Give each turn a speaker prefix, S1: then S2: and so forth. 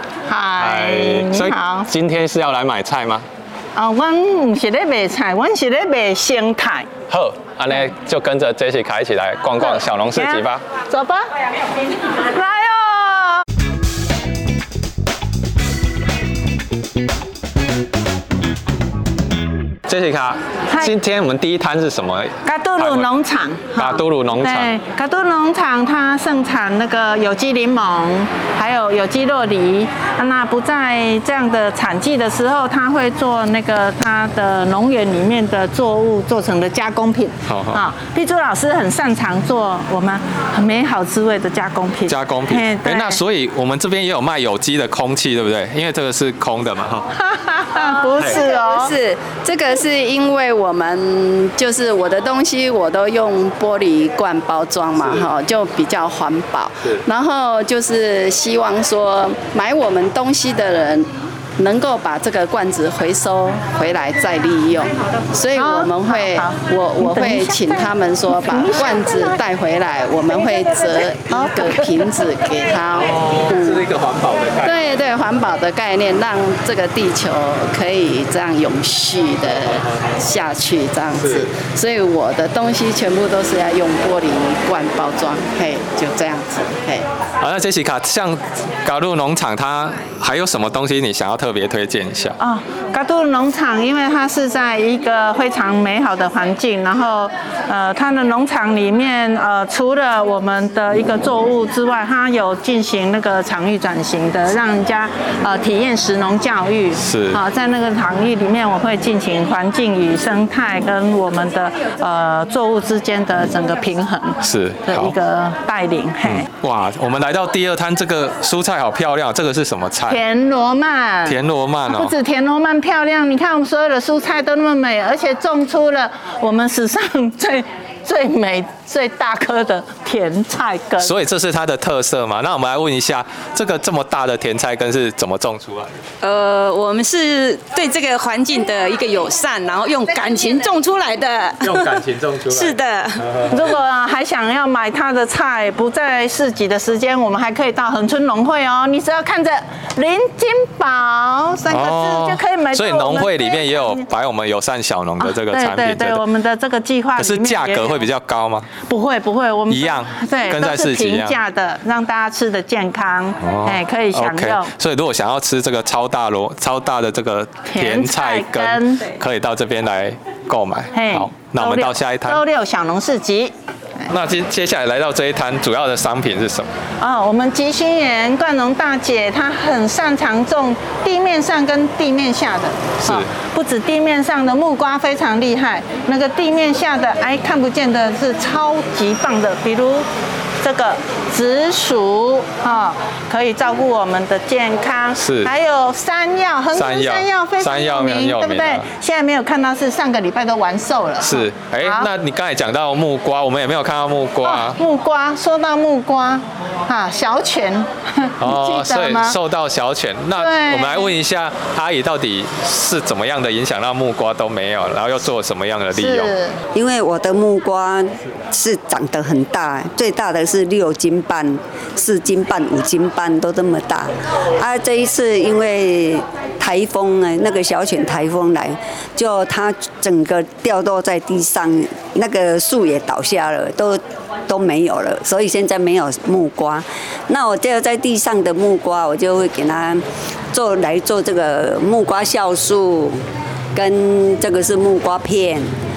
S1: 嗨，
S2: 所
S1: 你
S2: 以
S1: 好。
S2: 今天是要来买菜吗？
S1: 啊，阮唔是咧卖菜，阮是咧卖生态。
S2: 好，安尼就跟着 Jessica 一起来逛逛小农市集吧。
S1: 走吧。来哦。
S2: Jessica，
S1: 嗨
S2: 今天我们第一摊是什么？
S1: 嘎杜鲁农场，
S2: 嘎杜鲁农场
S1: 对，嘎杜鲁农场它盛产那个有机柠檬，还有有机洛梨。啊那不在这样的产季的时候，它会做那个它的农园里面的作物做成的加工品。
S2: 好好
S1: 啊，碧珠老师很擅长做我们很美好滋味的加工品。
S2: 加工品。
S1: 嘿
S2: 哎、
S1: 对
S2: 那所以我们这边也有卖有机的空气，对不对？因为这个是空的嘛，哈。
S1: 不是哦
S3: 不，是，这个是因为我们就是我的东西我都用玻璃罐包装嘛，哈，就比较环保
S2: 是。
S3: 然后就是希望说买我们东西的人。能够把这个罐子回收回来再利用，所以我们会
S1: 好好，
S3: 我我
S1: 你等一
S3: 会
S1: 下
S3: 请
S1: 再
S3: 他们说把罐子带回来，我们会折一个瓶子给他，嗯，
S2: 一个环保的 概。
S3: 对对，环保的概念，让这个地球可以这样永续的下去，这样子。所以我的东西全部都是要用玻璃罐包装，嘿，就这样子，嘿。
S2: 好，那 Jessica，像嘎路农场，它还有什么东西你想要特别推荐一下？
S1: 哦，嘎杜农场，因为它是在一个非常美好的环境，然后呃，它的农场里面呃，除了我们的一个作物之外，它有进行那个场域转型的，让人家呃体验食农教育。
S2: 是
S1: 啊、在那个场域里面，我会进行环境与生态跟我们的呃作物之间的整个平衡
S2: 是
S1: 的
S2: 好
S1: 一个带领。嘿，
S2: 哇，我们来到第二摊，这个蔬菜好漂亮，这个是什么菜？
S1: 田螺曼。
S2: 田螺曼
S1: 它不
S2: 哦。
S1: 止田螺曼漂亮，你看我们所有的蔬菜都那么美，而且种出了我们史上最 最美、最大颗的甜菜根。
S2: 所以这是它的特色嘛？那我们来问一下，这个这么大的甜菜根是怎么种出来的？
S4: 呃，我们是对这个环境的一个友善，然后用感情种出来的。
S2: 用感情种 出来。
S4: 是。的，
S1: 如果还想要买它的菜，不在市集的时间，我们还可以到恒春农会哦。你只要看着“林金宝”三个字就可以买到
S2: 哦所以
S1: 我们
S2: 农会里面也有
S1: 非常
S2: 摆我们友善小农的这个产品，
S1: 对对
S2: 不
S1: 对，我们的这个计划
S2: 可是
S1: 里面
S2: 价
S1: 也
S2: 格
S1: 有
S2: 会比较高吗？
S1: 不会不会，我们
S2: 一样
S1: 对，
S2: 跟在
S1: 都是
S2: 市集一
S1: 平
S2: 样哦
S1: 价的，让大家吃的健康，哎，可以享
S2: OK，
S1: 用。
S2: 所以如果想要吃这个超大罗超大的这个甜菜根
S1: 甜菜，根
S2: 可以到这边来购买
S1: 嘿。
S2: 好，那我们
S1: 周六
S2: 到下一
S1: 周
S2: 摊。
S1: 六小农市集。
S2: 那接接下来来到这一摊，主要的商品是什么？
S1: 哦，我们吉星园冠农大姐她很擅长种地面上跟地面下的，啊
S2: 是
S1: 不止地面上的木瓜非常厉害，那个地面下的哎看不见的是超级棒的，比如这个紫薯啊、可以照顾我们的健康，
S2: 是
S1: 还有山药，恒
S2: 山
S1: 春
S2: 药
S1: 山药非常
S2: 山药
S1: 有
S2: 很
S1: 名，
S2: 有
S1: 对不
S2: 名
S1: 对
S2: 啊？
S1: 现在没有看到是上个礼拜都完售了，啊
S2: 是，哎、
S1: 好
S2: 那你刚才讲到木瓜，我们也没有看到木瓜、
S1: 哦木瓜，说到木瓜，啊，小犬， 你 记
S2: 哦所
S1: 得
S2: 以
S1: 吗？
S2: 受到小犬。那
S1: 对
S2: 我们来问一下阿姨，到底是怎么样的影响让木瓜都没有，然后又做什么样的利用？
S1: 是
S5: 因为我的木瓜是长得很大，最大的是六斤半、四斤半、五斤半都这么大。啊，这一次因为台风呢，那个小犬台风来，就它整个掉落在地上，那个树也倒下了，都都没有了，所以现在没有木瓜。那我掉在地上的木瓜，我就会给它做来做这个木瓜酵素，跟这个是木瓜片。